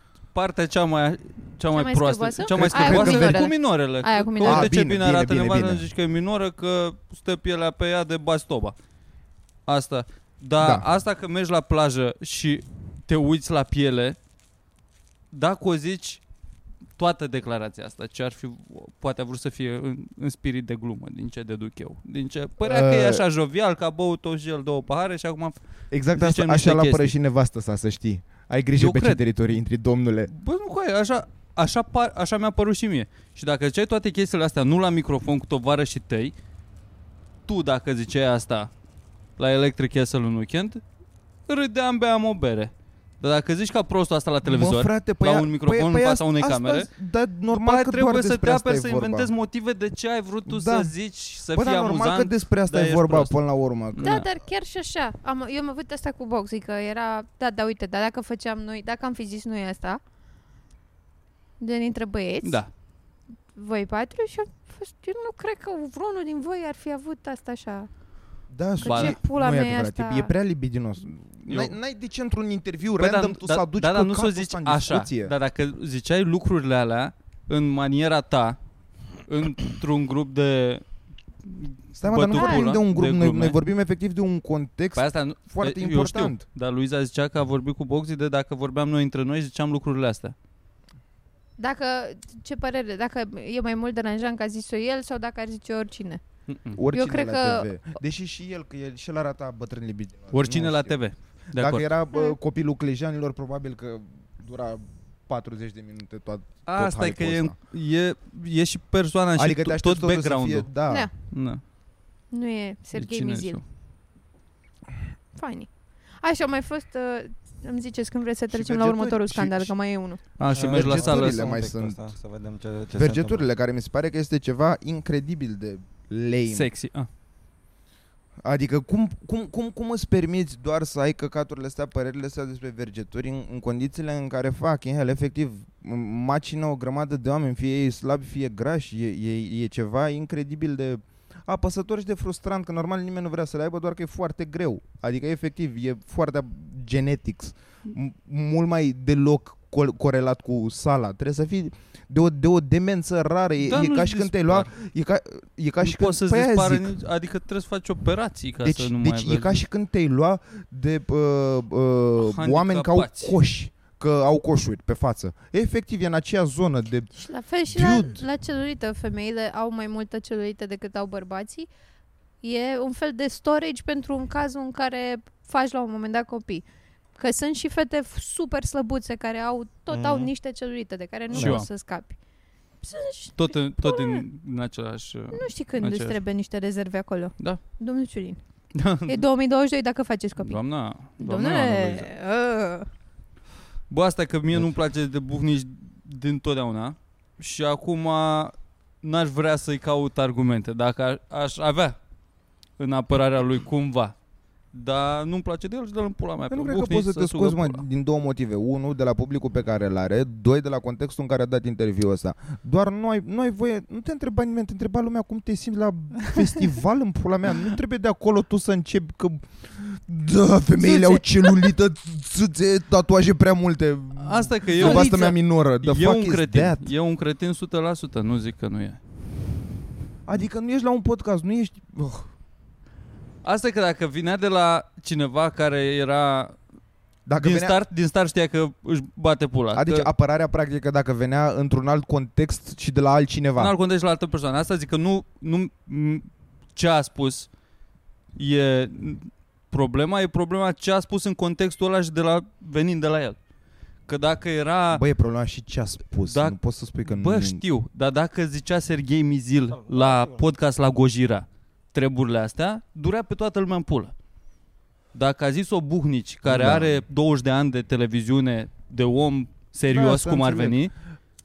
Partea cea mai, cea, mai, mai proastă, scârboasă? cea mai Aia cu scârboasă minorele. cu minorele. Aia Că cu minorele. tot Ah, de ce bine, bine bine, arată bine, nevastă, bine. zici că e minoră, că stă pielea pe ea de bastoba. Asta. Dar Da. da. asta că mergi la plajă și te uiți la piele, dacă o zici toată declarația asta, ce ar fi, poate a vrut să fie în, în spirit de glumă, din ce deduc eu. Din ce, părea că Eh. e așa jovial, că a băut-o și el două pahare și acum Exact Zicem asta, niște așa la apără chestii. și nevastă sa, să știi. Ai grijă Eu pe ce cred. teritorii intri, domnule. Bă, nu coaie, așa, așa, par, așa mi-a părut și mie. Și dacă ziceai toate chestiile astea, nu la microfon cu tovară și tăi, tu dacă ziceai asta la Electric Castle în weekend, râdeam, beam o bere. Dar dacă zici ca prostul asta la Mă, televizor, frate, păi la a- un microfon păi- în păi fața asta- unei asta- camere, Da, normal normal aia că doar trebuie să despre te asta aperi e să vorba. inventezi motive de ce ai vrut tu Da. să zici, să Bă, fii dar normal că amuzant. despre asta dar e ești vorba prost. până la urmă. Că... Da. Da, dar chiar și așa. Am, eu am avut asta cu boxii, că era... Da, da, uite, dar dacă făceam noi, dacă am fi zis noi asta, de dintre băieți, Da. voi patru, și am fost, eu nu cred că vreunul din voi ar fi avut asta așa. Da, Că Ba, ce da. pula nu e mea e adevărat, asta? e, e prea libidinos. N-ai, n-ai de ce într-un interviu random tu să aduci da, da, nu căcatul să zici ăsta în așa, discuție. dar dacă ziceai lucrurile alea în maniera ta, într-un grup de Stai mă, dar nu bătut vorbim pula de un grup, noi, glume. noi vorbim efectiv de un context Păi asta nu, foarte eu important. Știu, dar Luiza zicea că a vorbit cu Boxi de dacă vorbeam noi între noi, ziceam lucrurile astea. Dacă, ce părere, dacă e mai mult deranjant că a zis-o el sau dacă ar zice oricine? Mm-mm. Oricine Eu cred la că- TV. Deși și el, că el, și el arata bătrân libidinos. Oricine nu la știu. TV. De Dacă acord. era bă, Mm. copilul clejanilor, probabil că dura 40 de minute toată. Asta e că hype-ul e, ăsta. e, e și persoana Adică te Da, și aștepți tot, totul tot să fie, background-ul. da. Da. Da. Nu e Serghei Deci Cine Mizil. știu? Funny. Așa, au mai fost... Uh, îmi ziceți când vreți să Și trecem la următorul vegeturi- și- scandal, și- că mai e unul. A, și mergi la sală. Da. Vergeturile. mai Un pic sunt. ăsta, Să vedem ce, ce se Vergeturile, care mi se pare că este ceva incredibil de lame. Sexy. Ah. Adică cum, cum, cum, cum îți permiți doar să ai căcaturile astea, părerile astea despre vergeturi în, în condițiile în care fac el efectiv m- macină o grămadă de oameni, fie ei slabi, fie grași, e, e, e ceva incredibil de apăsător și de frustrant, că normal nimeni nu vrea să le aibă, doar că e foarte greu. Adică efectiv e foarte genetics, m- mult mai deloc col- corelat cu sala. Trebuie să fii de o, de o demență rară, e, Da, e nu-ți ca și când te-ai lua, e ca, e ca nu și când, poți să-ți păi aia dispară, zic nici, adică trebuie să faci operații ca deci, să nu deci mai e ca și când te-ai lua de uh, uh, oameni care au Handicapați. coși, că au coșuri pe față. Efectiv, e în aceea zonă de... Și la fel și la, Dude. la celulită, femeile au mai multă celulită decât au bărbații. E un fel de storage pentru un caz în care faci la un moment dat copii. Că sunt și fete f- super slăbuțe care au tot Mhm. au niște celulite de care nu Și eu poți am. să scapi. Tot, în, tot în, în același... uh, Nu știi când îți Aceeași. trebuie niște rezerve acolo. Da. Domnul Ciulin. E 2022 dacă faceți copii. Doamna, doamna Ana Domnule, Luiza. ă, Bă, asta că mie Da. nu-mi place de bufnici din totdeauna și acum n-aș vrea să-i caut argumente, dacă a- aș avea în apărarea lui cumva. Dar nu-mi place de el și dă-l în pula mea. Eu pe Păi nu cred că bufnici poți să te să sugă scoți, mă, pula. din două motive. Unul, de la publicul pe care îl are. Doi, de la contextul în care a dat interviul ăsta. Doar nu ai, nu ai voie, nu te întreba nimeni, te întreba lumea cum te simți la festival în pula mea. Nu trebuie de acolo tu să începi că... Da, femeile Țâțe. au celulită, țâțe, tatuaje prea multe. Asta că eu... Soliță. Nevastă mea minoră. The e fuck un is cretin, that? e un cretin 100%, nu zic că nu e. Adică nu ești la un podcast, nu ești... Oh. Asta că dacă vinea de la cineva care era Dacă din, venea, start, din start știa că își bate pula. Adică că, apărarea practică dacă venea într-un alt context și de la altcineva. N-ar conta și la altă persoană. Asta zic că nu, nu m- ce a spus e problema, e problema ce a spus în contextul ăla și de la, venind de la el. Că dacă era... Bă, e problema și ce a spus. Da- Nu poți să spui că bă nu... știu, dar dacă zicea Serghei Mizil la podcast la Gojira treburile astea, durea pe toată lumea în pulă. Dacă a zis-o Buhnici, care Da. da. are 20 de ani de televiziune, de om Da, serios, asta da, cum ar înțeleg. veni,